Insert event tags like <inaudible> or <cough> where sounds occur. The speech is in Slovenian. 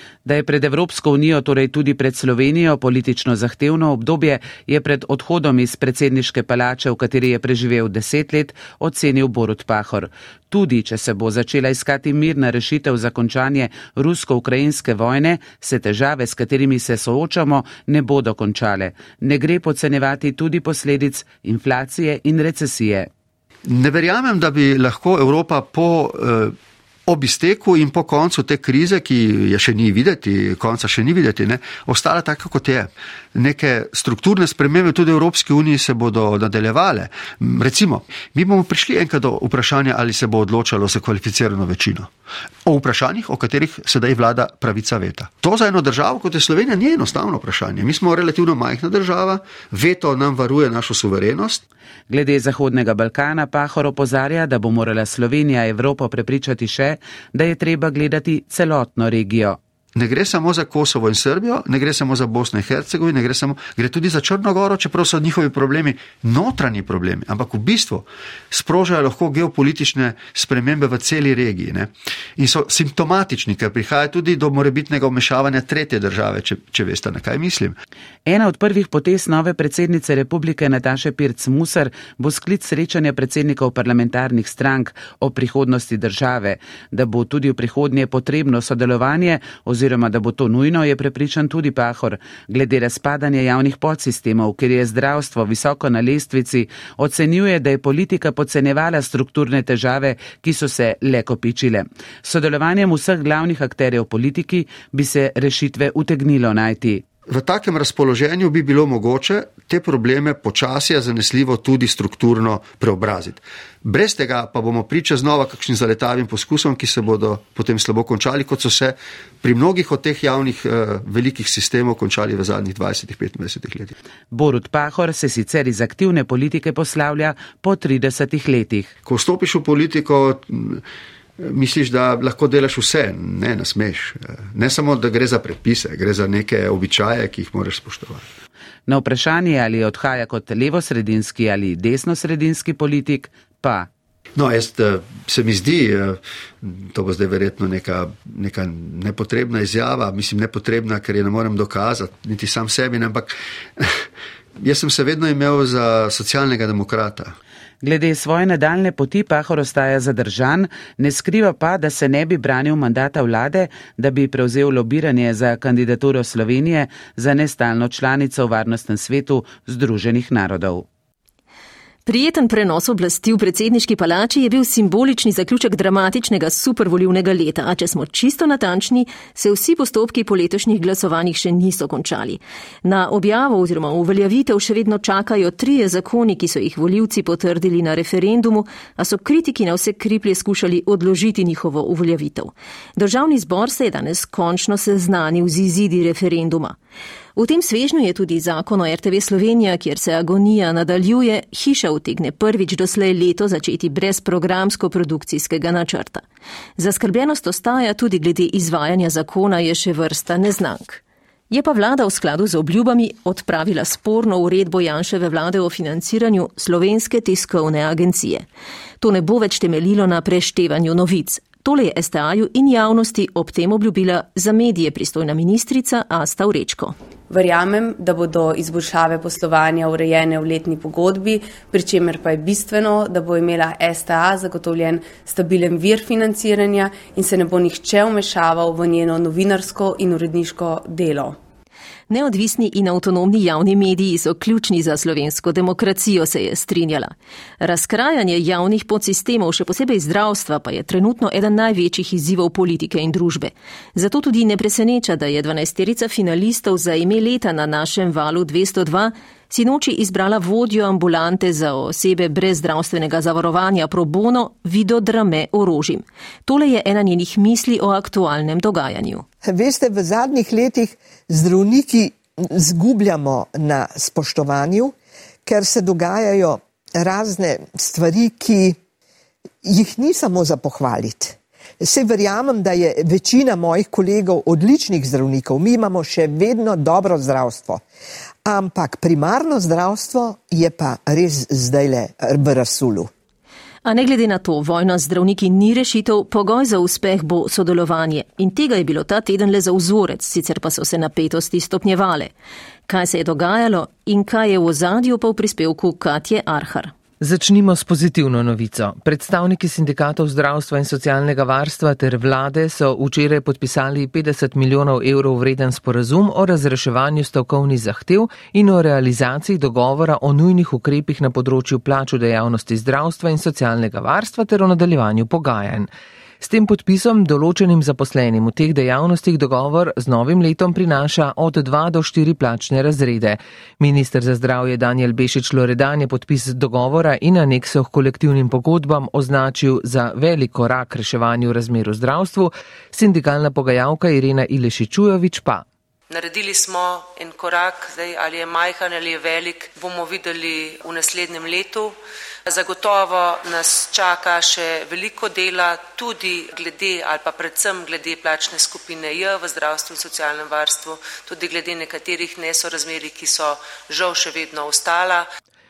Da je pred Evropsko unijo, torej tudi pred Slovenijo, politično zahtevno obdobje, je pred odhodom iz predsedniške palače, v kateri je preživel deset let, ocenil Borut Pahor. Tudi, če se bo začela iskati mirna rešitev za končanje rusko-ukrajinske vojne, se težave, s katerimi se soočamo, ne bodo končale. Ne gre podcenjevati tudi posledic inflacije in recesije. Ne verjamem, da bi lahko Evropa po. Uh ob izteku in po koncu te krize, ki je še ni videti, konca še ni videti, ne, ostala tako, kot je. Neke strukturne spremembe tudi v Evropski uniji se bodo nadaljevale. Recimo, mi bomo prišli enkrat do vprašanja, ali se bo odločalo za kvalificirano večino. O vprašanjih, o katerih sedaj vlada pravica veta. To za eno državo, kot je Slovenija, ni enostavno vprašanje. Mi smo relativno majhna država, veto nam varuje našo suverenost. Glede Zahodnega Balkana Pahor opozarja, da bo morala Slovenija Evropo prepričati še, da je treba gledati celotno regijo ne gre samo za Kosovo in Srbijo, ne gre samo za Bosno in Hercegovino, gre, gre tudi za Črnogoro, čeprav so njihovi problemi notranji problemi, ampak v bistvu sprožajo lahko geopolitične spremembe v celi regiji ne? in so simptomatični, ker prihaja tudi do morebitnega omešavanja tretje države, če, če veste, na kaj mislim. Ena od prvih potez nove predsednice republike Nataše Pirc Musar bo sklic srečanja predsednikov parlamentarnih strank o prihodnosti države, da bo tudi v prihodnje potrebno sodelovanje oziroma oziroma da bo to nujno, je prepričan tudi Pahor. Glede razpadanja javnih podsistemov, ker je zdravstvo visoko na lestvici, ocenjuje, da je politika podcenevala strukturne težave, ki so se le kopičile. Sodelovanjem vseh glavnih akterjev politiki bi se rešitve utegnilo najti. V takem razpoloženju bi bilo mogoče te probleme počasi, a zanesljivo tudi strukturno preobraziti. Brez tega pa bomo priča znova kakšnim zaletavim poskusom, ki se bodo potem slabo končali, kot so se pri mnogih od teh javnih eh, velikih sistemov končali v zadnjih 20-25 letih. Borut Pahor se sicer iz aktivne politike poslavlja po 30 letih. Ko vstopiš v politiko, misliš, da lahko delaš vse, ne nasmeš. Ne samo, da gre za predpise, gre za neke običaje, ki jih moraš spoštovati. Na vprašanje, ali odhaja kot levosredinski ali desnosredinski politik, pa. No, jaz, eh, se mi zdi, eh, to bo zdaj verjetno neka, neka nepotrebna izjava, mislim nepotrebna, ker je ne morem dokazati, niti sam sebi, ampak <laughs> jaz sem se vedno imel za socialnega demokrata. Glede svoje nadaljne poti Pahor ostaja zadržan, ne skriva pa, da se ne bi branil mandata vlade, da bi prevzel lobiranje za kandidaturo Slovenije za nestalno članico v Varnostnem svetu Združenih narodov. Prijeten prenos oblasti v predsedniški palači je bil simbolični zaključek dramatičnega supervolivnega leta, a če smo čisto natančni, se vsi postopki po letošnjih glasovanjih še niso končali. Na objavo oziroma uveljavitev še vedno čakajo trije zakoni, ki so jih voljivci potrdili na referendumu, a so kritiki na vse kriplje skušali odložiti njihovo uveljavitev. Državni zbor se je danes končno seznanil z izidi referenduma. V tem svežnju je tudi zakon o RTV Slovenija, kjer se agonija nadaljuje, hiša utegne prvič doslej leto začeti brez programsko-produkcijskega načrta. Zaskrbljenost ostaja tudi glede izvajanja zakona, je še vrsta neznank. Je pa vlada v skladu z obljubami odpravila sporno uredbo Janševe vlade o financiranju slovenske tiskovne agencije. To ne bo več temeljilo na preštevanju novic. Tole je STA-ju in javnosti ob tem obljubila za medije pristojna ministrica Asta Urečko. Verjamem, da bodo izboljšave poslovanja urejene v letni pogodbi, pri čemer pa je bistveno, da bo imela STA zagotovljen stabilen vir financiranja in se ne bo nihče vmešaval v njeno novinarsko in uredniško delo. Neodvisni in avtonomni javni mediji so ključni za slovensko demokracijo, se je strinjala. Razkrajanje javnih podsistemov, še posebej zdravstva, pa je trenutno eden največjih izzivov politike in družbe. Zato tudi ne preseneča, da je 12-terica finalistov za ime leta na našem valu 202 sinoči izbrala vodjo ambulante za osebe brez zdravstvenega zavarovanja pro bono Vido Drame Orožim. Tole je ena njenih misli o aktualnem dogajanju. Veste, v zadnjih letih zdravniki zgubljamo na spoštovanju, ker se dogajajo razne stvari, ki jih ni samo za pohvaliti. Se verjamem, da je večina mojih kolegov odličnih zdravnikov, mi imamo še vedno dobro zdravstvo. Ampak primarno zdravstvo je pa res zdaj le v rasulu. A ne glede na to, vojna z zdravniki ni rešitev, pogoj za uspeh bo sodelovanje. In tega je bilo ta teden le za vzorec, sicer pa so se napetosti stopnjevale. Kaj se je dogajalo in kaj je v ozadju pa v prispevku Katje Arhar. Začnimo s pozitivno novico. Predstavniki sindikatov zdravstva in socialnega varstva ter vlade so včeraj podpisali 50 milijonov evrov vreden sporazum o razreševanju stavkovnih zahtev in o realizaciji dogovora o nujnih ukrepih na področju plač v dejavnosti zdravstva in socialnega varstva ter o nadaljevanju pogajanj. S tem podpisom določenim zaposlenim v teh dejavnostih dogovor z novim letom prinaša od 2 do 4 plačne razrede. Ministr za zdravje Daniel Bešič Loredan je podpis dogovora in aneksov kolektivnim pogodbam označil za velik korak reševanju razmer v zdravstvu, sindikalna pogajalka Irena Ilešičujovič pa. Naredili smo en korak, zdaj ali je majhen ali je velik, bomo videli v naslednjem letu. Zagotovo nas čaka še veliko dela, tudi glede ali pa predvsem glede plačne skupine J v zdravstvu in socialnem varstvu, tudi glede nekaterih nesorazmeri, ki so žal še vedno ostala.